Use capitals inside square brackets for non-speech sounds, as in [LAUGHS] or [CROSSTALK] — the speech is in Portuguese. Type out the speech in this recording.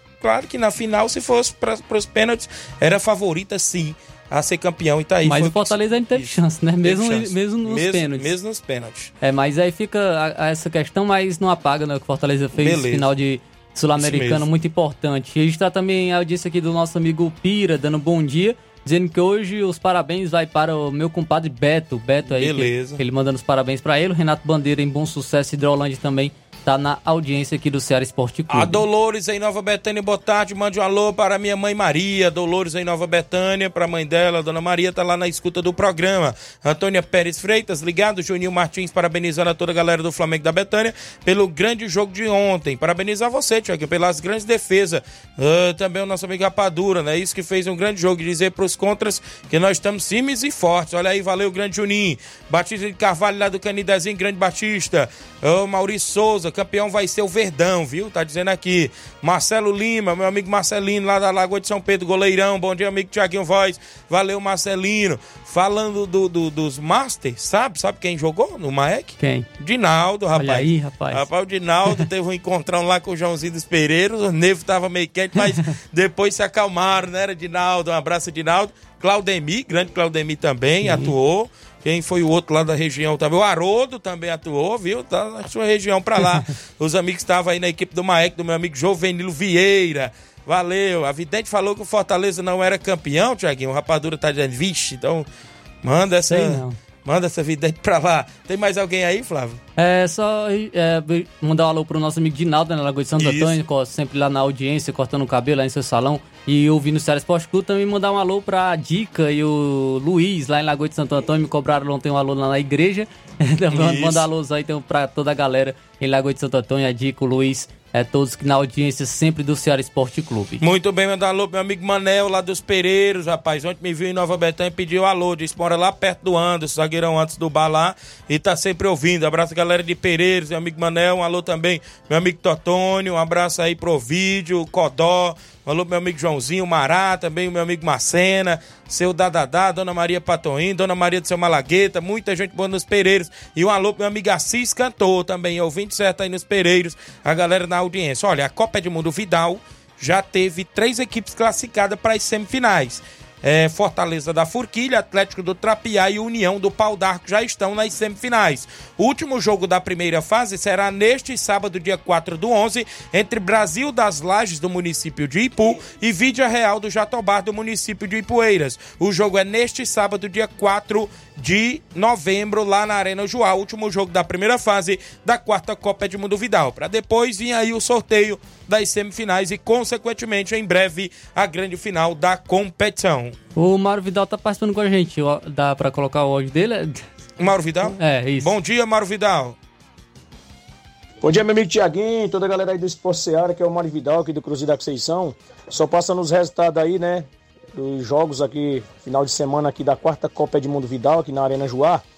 claro que na final, se fosse para os pênaltis, era favorita sim a ser campeão. E tá aí. Mas o Fortaleza ainda teve chance, né? Mesmo, chance. mesmo nos Mesmo- pênaltis. Mesmo nos pênaltis. É, mas aí fica a- a essa questão, mas não apaga né, o que o Fortaleza fez Beleza. final de Sul-Americano, muito importante. E a gente tá também a audiência aqui do nosso amigo Pira, dando bom dia, dizendo que hoje os parabéns vai para o meu compadre Beto. Beto aí, que- Beleza. que ele mandando os parabéns para ele. O Renato Bandeira em Bom Sucesso, Hidrolândia também tá na audiência aqui do Ceará Esporte Clube. A Dolores em Nova Betânia, boa tarde. Mande um alô para minha mãe Maria. Dolores em Nova Betânia, para a mãe dela, Dona Maria, tá lá na escuta do programa. Antônia Pérez Freitas, ligado. Juninho Martins, parabenizando a toda a galera do Flamengo da Betânia pelo grande jogo de ontem. Parabenizar você, Tiago, pelas grandes defesas. Ah, também o nosso amigo Rapadura, né? Isso que fez um grande jogo. Dizer para os contras que nós estamos firmes e fortes. Olha aí, valeu, grande Juninho. Batista de Carvalho lá do Canidezinho, grande Batista. Ô, Maurício Souza, campeão vai ser o Verdão, viu? Tá dizendo aqui. Marcelo Lima, meu amigo Marcelino, lá da Lagoa de São Pedro, goleirão. Bom dia, amigo Tiaguinho Voz. Valeu, Marcelino. Falando do, do- dos Masters, sabe? Sabe quem jogou no Maek? Quem? Dinaldo, rapaz. Olha aí, rapaz. Rapaz, o Dinaldo teve um encontrão lá com o Joãozinho dos Pereiros. O nevo tava meio quente, mas [LAUGHS] depois se acalmaram, né? Era Dinaldo. Um abraço, Dinaldo. Claudemir, grande Claudemir também atuou. Quem foi o outro lá da região também? O Haroldo também atuou, viu? Tá na sua região pra lá. [LAUGHS] Os amigos estavam aí na equipe do Maek, do meu amigo Jovenilo Vieira. Valeu. A Vidente falou que o Fortaleza não era campeão, Tiaguinho. O Rapadura tá dizendo, vixe, então manda essa. Sei não. Manda essa vida aí pra lá. Tem mais alguém aí, Flávio? É só é, mandar um alô pro nosso amigo Dinaldo, né, na Lagoa de Santo Isso. Antônio, sempre lá na audiência, cortando o cabelo lá em seu salão. E ouvindo o Ceará Esporte Clube, também mandar um alô pra Dica e o Luiz, lá em Lagoa de Santo Antônio. Me cobraram ontem um alô lá na igreja. [LAUGHS] Isso. mandar alôs aí então, pra toda a galera em Lagoa de Santo Antônio, a Dica, o Luiz, é, todos que na audiência sempre do Ceará Esporte Clube. Muito bem, mandar alô meu amigo Manel, lá dos Pereiros, rapaz. Ontem me viu em Nova Betânia e pediu alô. Disse, mora lá perto do Anderson, zagueirão antes do bar lá. E tá sempre ouvindo. Abraço, galera de Pereiros, meu amigo Manel. Um alô também, meu amigo Totônio. Um abraço aí pro vídeo, Codó. Alô meu amigo Joãozinho, Mará, também o meu amigo Macena, seu Dadadá, Dona Maria Patoim, Dona Maria do seu Malagueta, muita gente boa nos Pereiros. E um alô meu amigo Assis Cantor também, ouvinte certo aí nos Pereiros, a galera na audiência. Olha, a Copa Edmundo Vidal já teve três equipes classificadas para as semifinais. É, Fortaleza da Forquilha, Atlético do Trapiá e União do Pau d'Arco já estão nas semifinais. O último jogo da primeira fase será neste sábado, dia 4 do 11, entre Brasil das Lages, do município de Ipu, e Vídia Real do Jatobá, do município de Ipueiras. O jogo é neste sábado, dia 4 de novembro, lá na Arena Joá, último jogo da primeira fase da quarta Copa Edmundo Vidal. Para depois vir aí o sorteio das semifinais e, consequentemente, em breve, a grande final da competição. O Mário Vidal tá participando com a gente. Dá pra colocar o áudio dele? Mauro Vidal? É, isso. Bom dia, Mauro Vidal. Bom dia, meu amigo Tiaguinho, toda a galera aí do Esporte Seara, que é o Mário Vidal aqui do Cruzeiro da Conceição. Só passando os resultados aí, né, dos jogos aqui, final de semana aqui da quarta Copa Edmundo Vidal, aqui na Arena Joá.